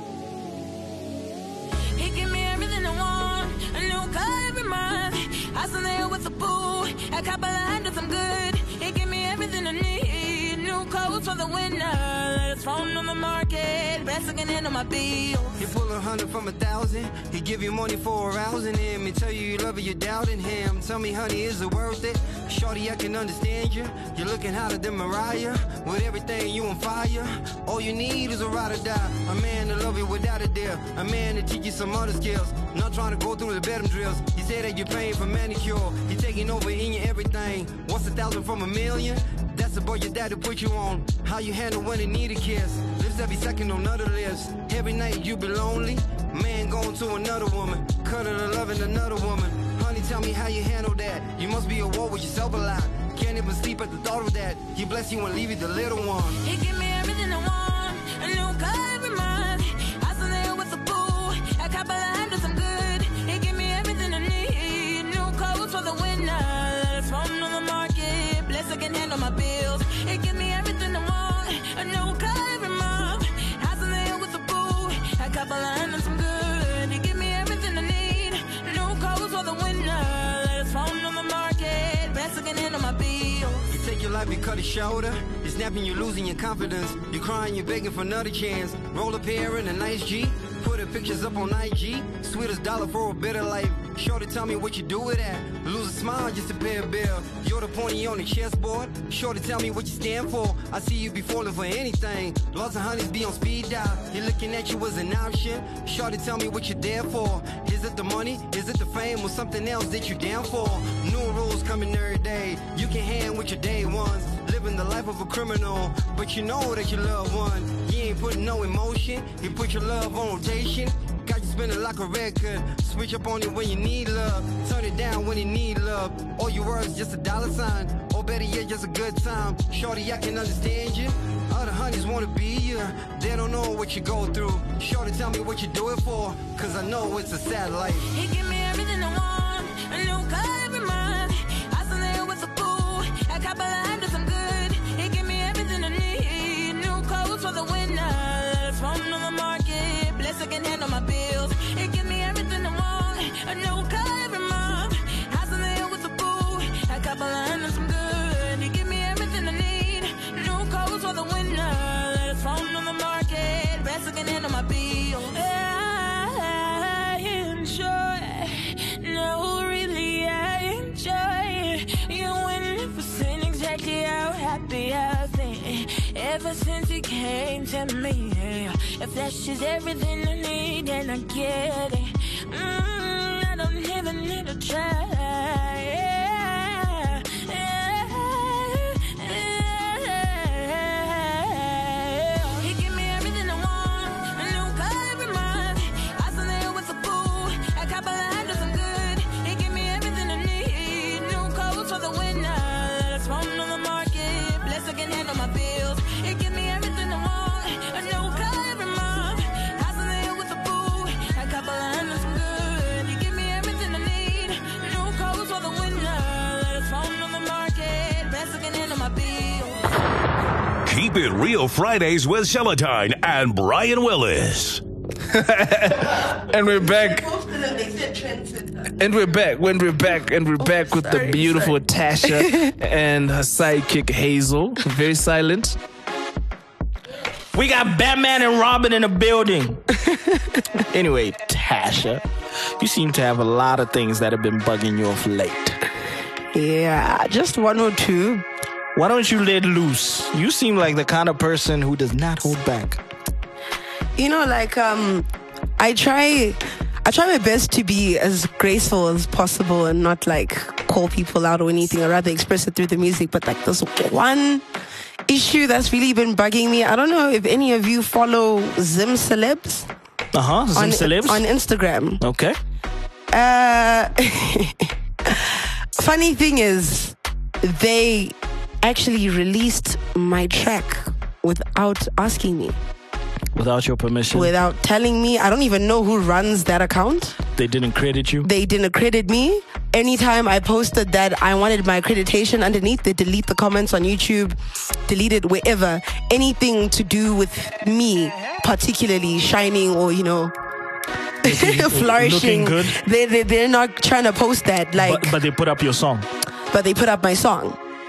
He give me everything I want, a new car every month. I sit there with a boo, a couple of hundreds, I'm good. He give me everything I need, new clothes for the winter. Latest phone on the market, best second hand on my bill. You pull a hundred from a thousand. He give you money for arousing him. He tell you you love her, you're doubting him. Tell me, honey, is it worth it? Shorty, I can understand you. You're looking hotter than Mariah. With everything, you on fire. All you need is a ride or die. A man to love you without a deal. A man to teach you some other skills. Not trying to go through the bedroom drills. You say that you're paying for manicure. He taking over in your everything. What's a thousand from a million? That's the boy your daddy put you on. How you handle when they need a kiss. Lives every second on other lips. Every night you be lonely. Man going to another woman. Cuddle and loving another woman. Honey, tell me how you handle that. You must be at war with yourself a lot. Can't even sleep at the thought of that. He bless you and leave you the little one. He give me everything I want, a new car every month. I sit there with a boo, a couple of hundreds, I'm good. He give me everything I need, new clothes for the winter. Latest phone on the market, bless I can handle my bills. He give me everything I want, a new car every month. I sit there with a boo, a couple of hundreds, I'm good. He give me everything I need, new clothes for the winter. Latest phone on the market, bless I can handle my bills. You take your life, you cut it shorter. You snapping, you losing your confidence. You crying, you're begging for another chance. Roll up here in a nice G. Put her pictures up on IG. Sweetest dollar for a better life. Shorty, tell me what you do with that. Lose a smile just to pay a bill. You're the pony on the chessboard. Shorty, tell me what you stand for. I see you be falling for anything. Lots of honeys be on speed dial. He looking at you as an option. Shorty, tell me what you're there for. Is it the money? Is it the fame? Or something else that you're down for? New rules coming every day. You can hang with your day ones. Living the life of a criminal. But you know that you love one. You ain't putting no emotion. You put your love on rotation. Got you spinning like a record. Switch up on it when you need love. Turn it down when you need love. All your words just a dollar sign. Or better yet, just a good time. Shorty, I can understand you. Other honeys wanna be you. They don't know what you go through. Shorty, tell me what you do it for. Cause I know it's a sad life. He give me everything I want, a new car every month. I saw that was so cool, a couple of hundreds I'm good. He give me everything I need, new clothes for the winter, phone on the market, bless I can handle my bills. He give me everything I want, a new car every month. I saw that was so cool, a couple of hundreds I'm good. He give me everything I need, new clothes for the winter, phone on the market, bless I can handle my bills. I enjoy, no, really, I enjoy you and never seen exactly how happy I've been ever since you came to me. yeah. If that's just everything I need, then I get it. Mm, I don't even need to try. Yeah, yeah, yeah. He give me everything I want, a new car every month. I saw that was a pool, a couple of hundreds I'm good. He give me everything I need, new clothes for the winter. That's one on the market, bless I can handle my bills. He give me everything I want, a new car every month. I saw that was a pool, a couple of hundreds I'm good. He give me everything I need, new clothes for the winter. That's one on the market, bless I can handle my bills. Keep It Real Fridays with Celatine and Brian Willis. And we're back. Trent And we're back. When we're back, and we're back with Oh, sorry, the beautiful Tasha and her sidekick Hazel. Very silent. We got Batman and Robin in the building. anyway, Tasha, you seem to have a lot of things that have been bugging you of late. Yeah, just one or two. Why don't you let loose? You seem like the kind of person who does not hold back. You know, like um, I try, I try my best to be as graceful as possible and not like call people out or anything. I rather express it through the music. But like this one issue that's really been bugging me. I don't know if any of you follow Zim Celebs Uh huh. Some on celebs. on Instagram. okay. Uh, funny thing is, they actually released my track without asking me, Without your permission, without telling me. I don't even know who runs that account. they didn't credit you. They didn't credit me. Anytime I posted that I wanted my accreditation underneath, they delete the comments on YouTube, delete it wherever. Anything to do with me, particularly shining or, you know, flourishing. good. They, they, they're not trying to post that. Like, but, but they put up your song. but they put up my song